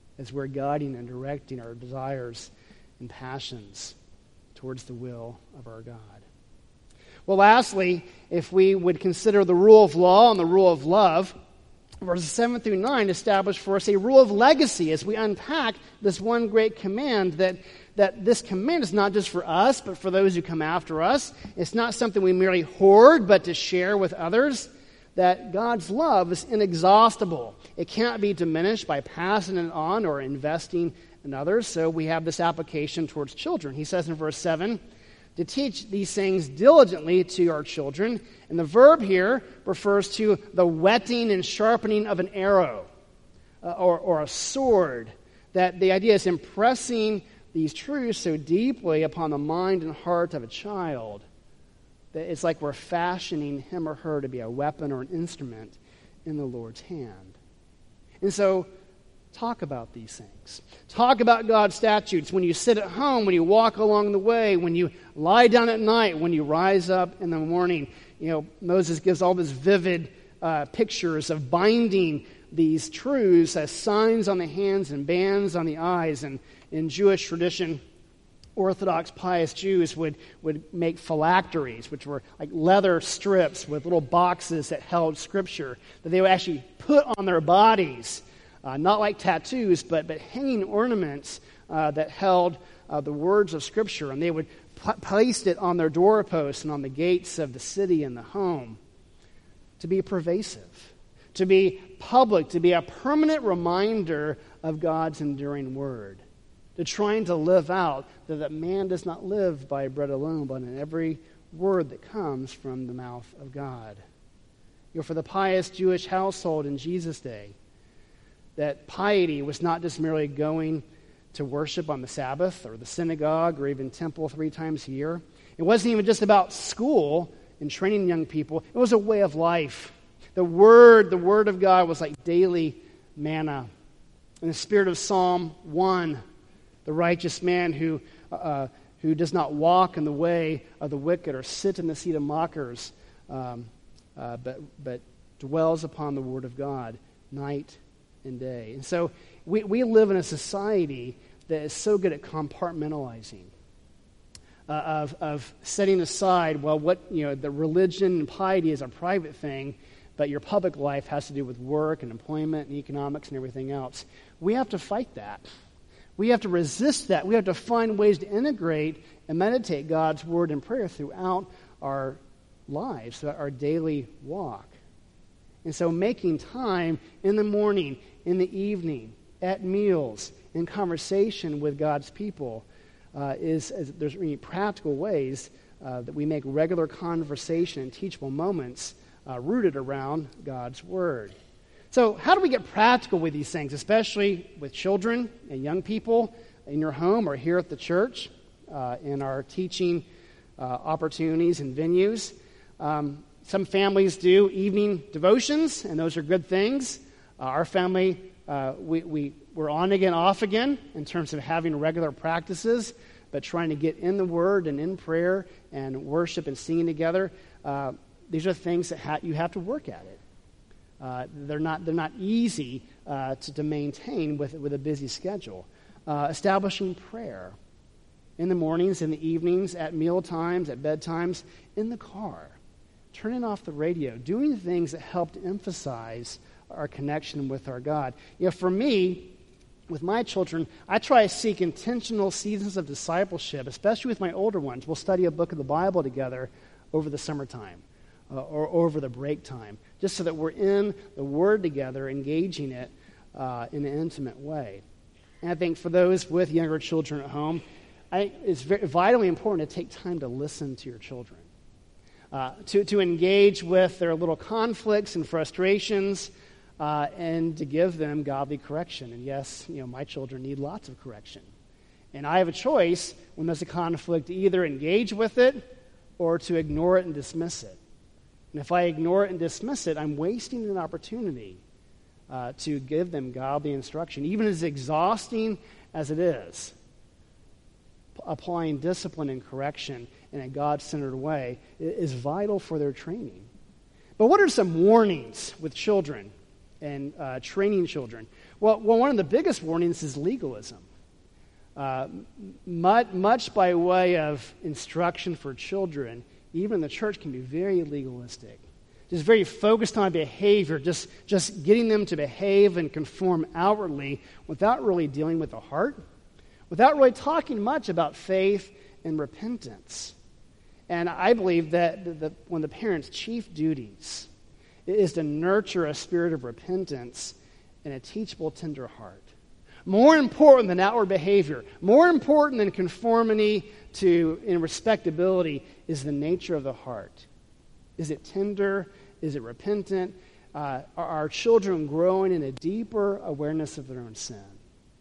as we're guiding and directing our desires and passions towards the will of our God. Well, lastly, if we would consider the rule of law and the rule of love, verses 7 through 9 establish for us a rule of legacy as we unpack this one great command that that this command is not just for us, but for those who come after us. It's not something we merely hoard, but to share with others. That God's love is inexhaustible. It can't be diminished by passing it on or investing in others. So we have this application towards children. He says in verse 7 to teach these things diligently to our children. And the verb here refers to the whetting and sharpening of an arrow uh, or, or a sword. That the idea is impressing these truths so deeply upon the mind and heart of a child that it's like we're fashioning him or her to be a weapon or an instrument in the Lord's hand. And so, talk about these things. Talk about God's statutes when you sit at home, when you walk along the way, when you lie down at night, when you rise up in the morning. You know, Moses gives all these vivid uh, pictures of binding these truths as signs on the hands and bands on the eyes. And in Jewish tradition, Orthodox pious Jews would, would make phylacteries, which were like leather strips with little boxes that held scripture that they would actually put on their bodies. Uh, not like tattoos, but, but hanging ornaments uh, that held uh, the words of Scripture, and they would pl- place it on their doorposts and on the gates of the city and the home to be pervasive, to be public, to be a permanent reminder of God's enduring word, to trying to live out that, that man does not live by bread alone, but in every word that comes from the mouth of God. You know, for the pious Jewish household in Jesus' day, that piety was not just merely going to worship on the Sabbath or the synagogue or even temple three times a year. It wasn't even just about school and training young people, it was a way of life. The Word, the Word of God was like daily manna. In the spirit of Psalm 1, the righteous man who, uh, who does not walk in the way of the wicked or sit in the seat of mockers, um, uh, but, but dwells upon the Word of God night and day. And so we, we live in a society that is so good at compartmentalizing. Uh, of, of setting aside, well, what, you know, the religion and piety is a private thing, but your public life has to do with work and employment and economics and everything else. We have to fight that. We have to resist that. We have to find ways to integrate and meditate God's word and prayer throughout our lives, throughout our daily walk. And so, making time in the morning, in the evening, at meals, in conversation with God's people uh, is, is, there's many practical ways uh, that we make regular conversation and teachable moments uh, rooted around God's Word. So, how do we get practical with these things, especially with children and young people in your home or here at the church uh, in our teaching uh, opportunities and venues? Um, some families do evening devotions, and those are good things. Uh, our family, we, we we're on again, off again in terms of having regular practices, but trying to get in the Word and in prayer and worship and singing together. Uh, these are things that ha- you have to work at it. Uh, they're, not, they're not easy uh, to, to, maintain with, with a busy schedule. Uh, establishing prayer in the mornings, in the evenings, at meal times, at bedtimes, in the car, turning off the radio, doing things that help to emphasize our connection with our God. You know, for me, with my children, I try to seek intentional seasons of discipleship, especially with my older ones. We'll study a book of the Bible together over the summertime uh, or over the break time, just so that we're in the Word together, engaging it uh, in an intimate way. And I think for those with younger children at home, I, it's very, vitally important to take time to listen to your children, uh, to, to engage with their little conflicts and frustrations uh, and to give them godly correction. And yes, you know, my children need lots of correction. And I have a choice when there's a conflict to either engage with it or to ignore it and dismiss it. And if I ignore it and dismiss it, I'm wasting an opportunity uh, to give them godly instruction, even as exhausting as it is. P- applying discipline and correction in a God centered way is vital for their training. But what are some warnings with children and uh, training children? Well, well, one of the biggest warnings is legalism. Uh, much, much by way of instruction for children, even the church can be very legalistic. Just very focused on behavior, just, just getting them to behave and conform outwardly without really dealing with the heart, without really talking much about faith and repentance. And I believe that the, the, one of the parents' chief duties is to nurture a spirit of repentance and a teachable, tender heart. More important than outward behavior, more important than conformity to in respectability is the nature of the heart. Is it tender? Is it repentant? Uh, are our children growing in a deeper awareness of their own sin?